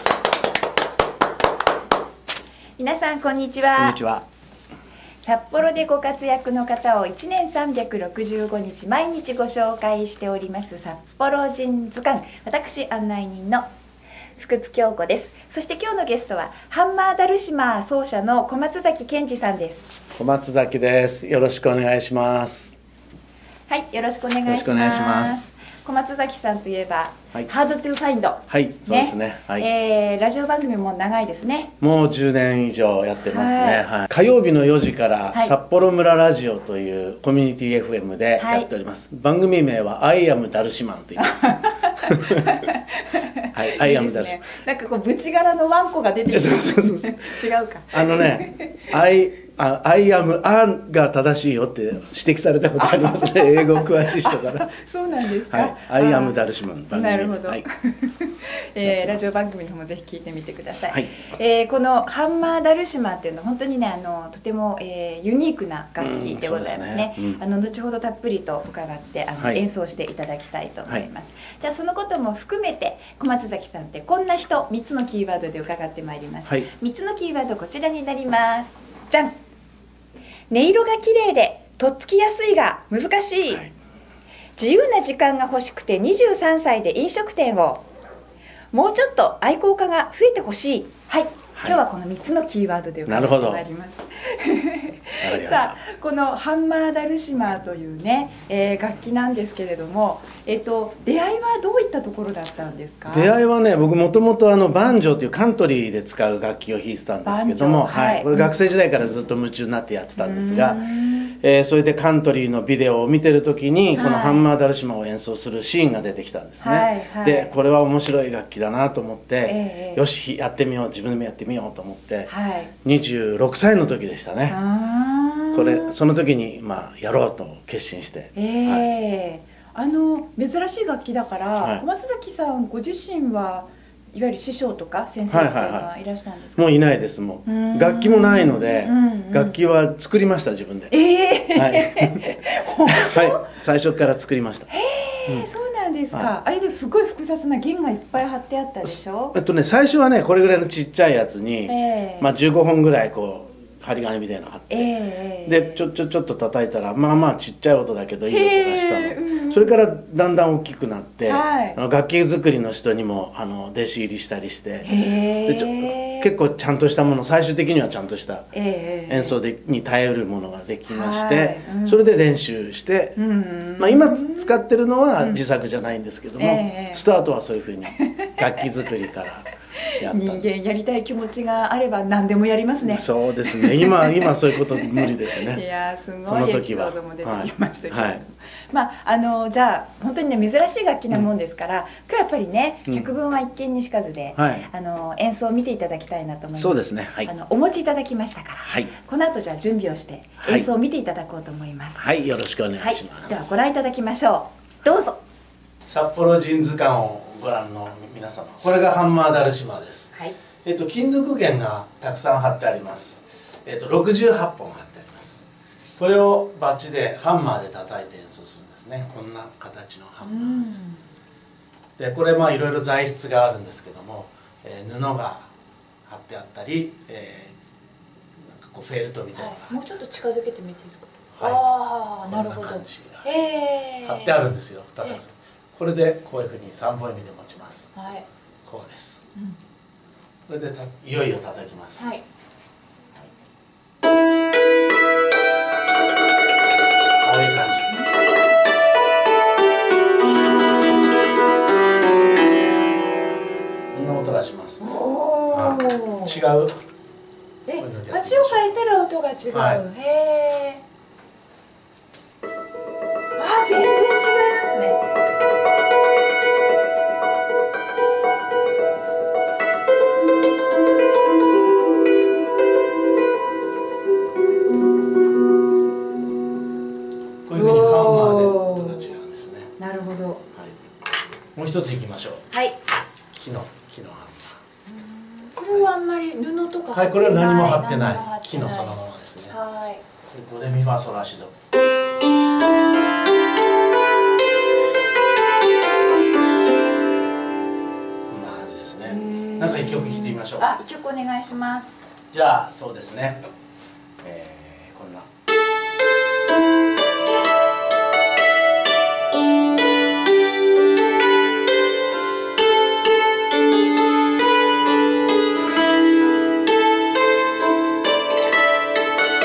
皆さんこんにちこんはにちは。札幌でご活躍の方を1年365日毎日ご紹介しております札幌人図鑑私案内人の福津京子です。そして今日のゲストはハンマーダルシマー奏者の小松崎健二さんです。小松崎です。よろしくお願いします。はいよろしくお願いします。小松崎さんといえば、はい。ハードトゥファインド。はいそうですね。はい、えーラジオ番組も長いですね。もう10年以上やってますね、はい。はい。火曜日の4時からはい。札幌村ラジオというコミュニティ FM でやっております、番組名は「アイアムダルシマン」と言います はい「アイアムダルシマン」いいですねなんかこうブチ柄のワンコが出てきてそうそうそうそう。違うか。あのね「アイあアイアムアン」が正しいよって指摘されたことありますね。英語詳しい人から。そうなんですか、はい「アイアムダルシマン」番組。なるほど、はい、えーラジオ番組の方もぜひ聞いてみてください、はい。えーこのハンマーダルシマーっていうのは本当にねあのとても、えーユニークな楽器でございますね,、うんそうですね。うん。あの後ほどたっぷりと伺ってあの、はい。演奏していただきたいと思います、じゃあそのことも含めて小松崎さんってこんな人3つのキーワードで伺ってまいります、はい。3つのキーワードこちらになります。じゃん音色が綺麗でとっつきやすいが難しい、はい。自由な時間が欲しくて23歳で飲食店を。もうちょっと愛好家が増えてほしい。はい、今日はこの3つのキーワードで伺ってまい りますさあたこのハンマーダルシマーというね、えー楽器なんですけれども、えっと出会いはどういったところだったんですか？出会いはね僕もともとあのバンジョーというカントリーで使う楽器を弾いてたんですけども、はい。はい、これ学生時代からずっと夢中になってやってたんですがえーそれでカントリーのビデオを見てる時にこのはいハンマーダルシマを演奏するシーンが出てきたんですね、はいはい。でこれは面白い楽器だなと思って、ええよしやってみよう自分でもやってみようと思って、はい。26歳の時でしたね。これその時にまあやろうと決心して、ええ。はいあの珍しい楽器だから、はい。小松崎さんご自身はいわゆる師匠とか先生っていうのはい。らしたんですか、もういないですもう。ーん。う楽器もないので、うんうん楽器は作りました自分で。ええはい、はい、最初から作りました。えーそうなんですか、はあれですごい。複雑な弦がいっぱい貼ってあったでしょえっとね最初はねこれぐらいのちっちゃいやつに、ええまあ、15本ぐらいこう針金みたいなの貼って、ええでちょちょちょっと叩いたらまあまあちっちゃい音だけどいい音がしたの、へえうんうん。それからだんだん大きくなって、はい。あの楽器作りの人にもあの弟子入りしたりして。へでちょえ結構ちゃんとしたもの最終的にはちゃんとしたええ演奏でに耐えうるものができまして、それで練習して、うんまあ、今つ使ってるのは自作じゃないんですけども、ええ。スタートはそういうふうに楽器作りから 人間やりたい気持ちがあれば何でもやりますね。そうですね。今今そういうこと無理です いねやーすそごいエピソの時はードも出てきましたけど、は。い。はい。まああのじゃあ本当にね珍しい楽器なもんですから、今日やっぱりねうん。百聞は一見にしかずで、はい。あの演奏を見ていただきたいなと思います。そうですね。はい。あのお持ちいただきましたから、はい。この後じゃあ準備をしてはい。演奏を見ていただこうと思います。はいよろしくお願いはいします、ではご覧いただきましょう。どうぞ。札幌ジン図鑑をご覧の皆様。これがハンマーダルシマです。はい。えっと金属弦がたくさん貼ってあります。えっと68本貼ってあります。これをバチでハンマーで叩いて演奏するんですね。こんな形のハうンマーです。ん。でこれまあいろいろ材質があるんですけども、えー布が貼ってあったり、えーなんかこうフェルトみたいなはい、もうちょっと近づけてみていいですか、はい。ああなるほど。感じがへえ貼ってあるんですよ2ええ。つこれでこういうふうに3本指で持ちます。はい、こうです。うん。これでたいよいよ叩きます、はい。こういう感じ。こんな音がします。おお違う。えこういうのでやってみましょう。街を変えたら音が違う、はい。へえ木の葉っぱこれはあんまり布とかはいこれは何も貼ってない木のそのままですねはいこドレミファソラシドなんか一曲弾いてみましょう。あ、一曲お願いします。じゃあ、そうですね。えー、こんな。